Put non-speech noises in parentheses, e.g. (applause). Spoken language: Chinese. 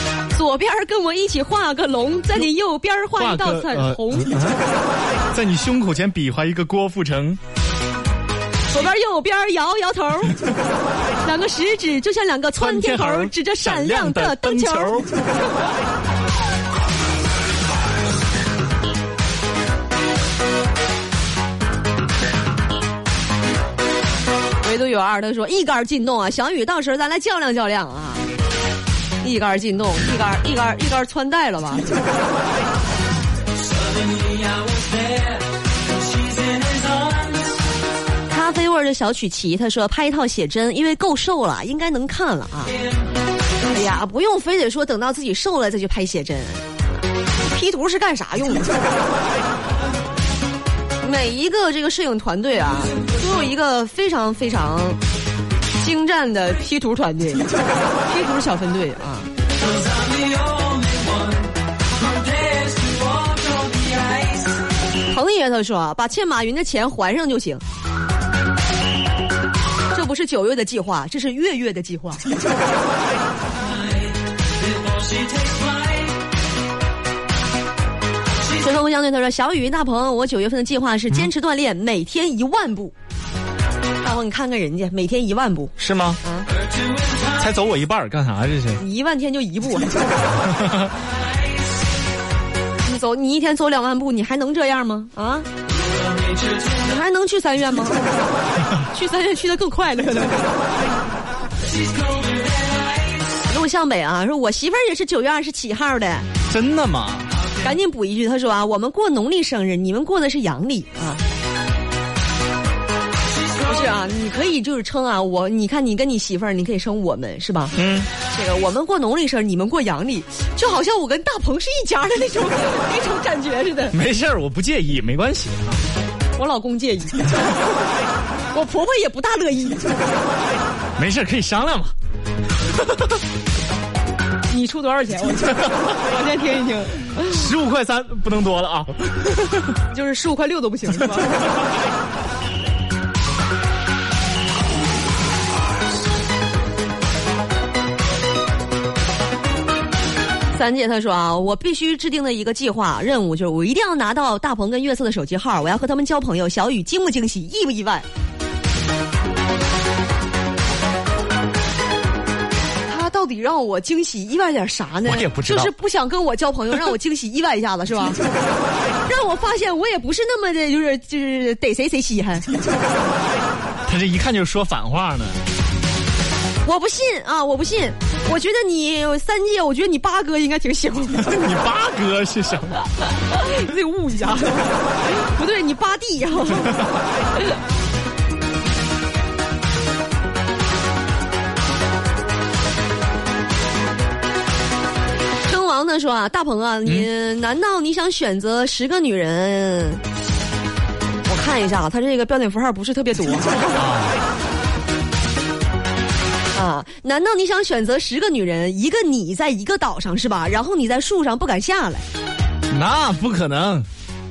左边跟我一起画个龙，在你右边画一道彩虹。在你胸口前比划一个郭富城，左边右边摇摇头，(laughs) 两个食指就像两个窜天猴，指着闪亮的灯球。唯独有二，他说一杆进洞啊，小雨到时候咱来较量较量啊，一杆进洞，一杆一杆一杆穿戴了吧。咖啡味儿的小曲奇，他说拍一套写真，因为够瘦了，应该能看了啊。哎呀，不用非得说等到自己瘦了再去拍写真，P 图是干啥用的？每一个这个摄影团队啊，都有一个非常非常精湛的 P 图团队，(laughs) P 图小分队啊。彭爷他说啊，把欠马云的钱还上就行。这不是九月的计划，这是月月的计划。(laughs) 随风相对他说：“小雨大鹏，我九月份的计划是坚持锻炼，每天一万步。大鹏，你看看人家每天一万步，是吗？啊才走我一半儿，干啥这是？你一万天就一步。(laughs) 你走，你一天走两万步，你还能这样吗？啊？你还能去三院吗？(laughs) 去三院去的更快乐了。(laughs) 路向北啊，说我媳妇儿也是九月二十七号的。”真的吗？赶紧补一句，他说啊，我们过农历生日，你们过的是阳历啊。不是啊，你可以就是称啊，我你看你跟你媳妇儿，你可以称我们是吧？嗯，这个我们过农历生日，你们过阳历，就好像我跟大鹏是一家的那种 (laughs) 那种感觉似的。没事儿，我不介意，没关系。我老公介意，(laughs) 我婆婆也不大乐意。没事儿，可以商量嘛。(laughs) 你出多少钱？我我先听一听，十五块三不能多了啊！(laughs) 就是十五块六都不行是吧？(laughs) 三姐她说啊，我必须制定的一个计划任务就是我一定要拿到大鹏跟月色的手机号，我要和他们交朋友。小雨惊不惊喜，意不意外？到底让我惊喜意外点啥呢？我也不知道就是不想跟我交朋友，让我惊喜意外一下子是吧？(laughs) 让我发现我也不是那么的，就是就是逮谁谁稀罕。他这一看就是说反话呢。我不信啊！我不信！我觉得你三姐，我觉得你八哥应该挺喜欢我。(laughs) 你八哥是什么？(laughs) 得悟一下。不对，你八弟呀、称王呢说啊，大鹏啊，你、难道你想选择十个女人？我看一下啊，他这个标点符号不是特别多。(laughs) 啊，难道你想选择十个女人，一个你在一个岛上是吧？然后你在树上不敢下来？那不可能。